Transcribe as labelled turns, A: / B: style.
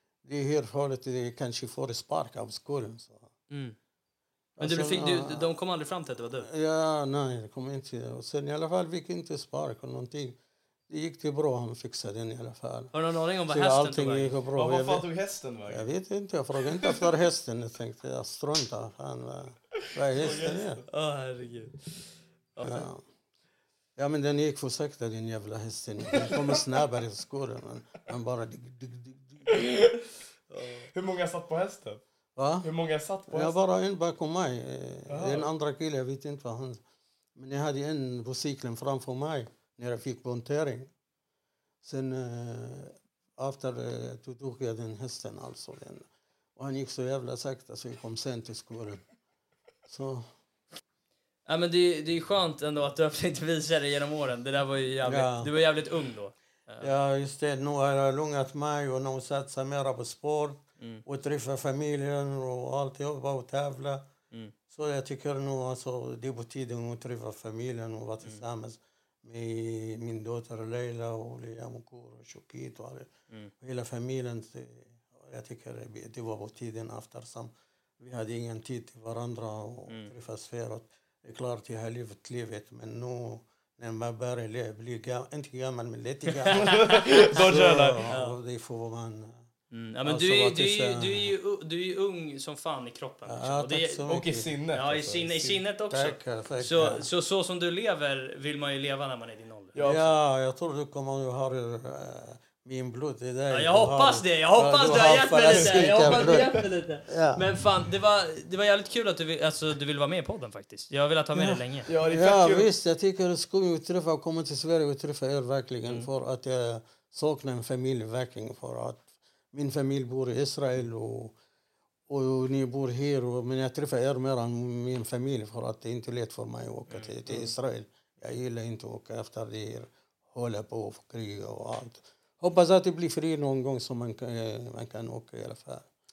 A: Det är här farligt, det kanske får spark av skolan. Så.
B: Mm. Men du,
A: Alltså,
B: fick, du,
A: ja.
B: de kom aldrig fram till att det var du?
A: Ja, nej, det kom inte. Och sen i alla fall fick inte spark och någonting. Det gick till bra, han fixade den i alla fall.
B: Har du någon aning om vad
A: Så
B: hästen tog
A: allting gick
B: vägen?
A: bra.
C: Vad
A: Jag
C: vad fan
A: vet,
C: tog hästen
A: jag
C: vägen?
A: vet inte, jag frågade inte efter hästen. Jag tänkte, jag struntar. Fan, vad, vad är hästen? Är?
B: Åh herregud.
A: Ja. ja, men den gick för sakta, den jävla hästen. Den kommer snabbare i skolan. Men den bara... Dig, dig, dig, dig.
C: Hur många satt på hästen?
A: Va?
C: Hur många satt på
A: Jag
C: hästen?
A: bara en bakom mig. Eh, En andra kille, jag vet inte vad han... Men jag hade en på cykeln framför mig när jag fick punktering. Sen eh, efter eh, då tog jag den hästen alltså. Den. Och han gick så jävla sakta så jag kom sent till skolan. Så,
B: Ja, men det, är- det är skönt ändå att du har försökt visa dig genom åren. Det där var ju jävligt,
A: Ja.
B: Du var jävligt ung då. Mm,
A: ja just det, nu har jag lugnat mig och nu satsar jag mera på sport. och träffa familjen och alltihopa och tävla.
B: Mm.
A: Så jag tycker nog alltså, det är på tiden att träffa familjen och vara tillsammans med min dotter Leila och Liam och Kor och Shokit och alla- hela familjen. Det- Jag tycker det- det var på tiden eftersom Vi hade ingen tid till varandra och träffas förut. Det är klart, jag har levt livet, men nu när man börjar le- bli gammal, inte gammal, men lite gammal.
C: Då jävlar.
A: så, det får man...
B: Mm. Ja, men
A: Alltså,
B: du, är,
A: vad
B: du,
A: det
B: är,
A: så-
B: du, är ju, u- du är ju ung som fan i kroppen. liksom.
A: Ja,
B: Och det
A: tack
B: är-
A: så
C: Och i
A: mycket.
C: sinnet.
B: Ja, i,
C: alltså.
B: sinne, i sinnet också.
A: Tackar, tackar.
B: Så, så så som du lever vill man ju leva när man är din ålder.
C: Ja,
A: Ja, jag tror du kommer att ha eh, min blod i dig.
B: Ja,
A: Du
B: jag hoppas
A: har-
B: det. Jag hoppas
A: du
B: du
A: har
B: har hjälpt mig lite. Jag hoppas du har
A: parasitarblod.
B: hjälpt mig lite.
A: Ja.
B: Men fan, det var, det var jävligt kul att du, vill- alltså, du ville vara med i podden faktiskt. Jag har velat ha med dig länge.
C: Ja, det
A: Ja,
C: är fett kul.
A: visst. Jag tycker det ska vi träffa och komma till Sverige och träffa er verkligen
C: Mm.
A: för att jag saknar en familj verkligen för att min familj bor i Israel och, och ni bor här och, men jag träffar er mer än min familj för att det är inte lätt för mig att åka
C: Mm,
A: till, till Israel. Jag gillar inte att åka efter det här, hålla på och kriga och allt. Hoppas att det blir fri någon gång så man kan, eh, man kan åka i alla fall.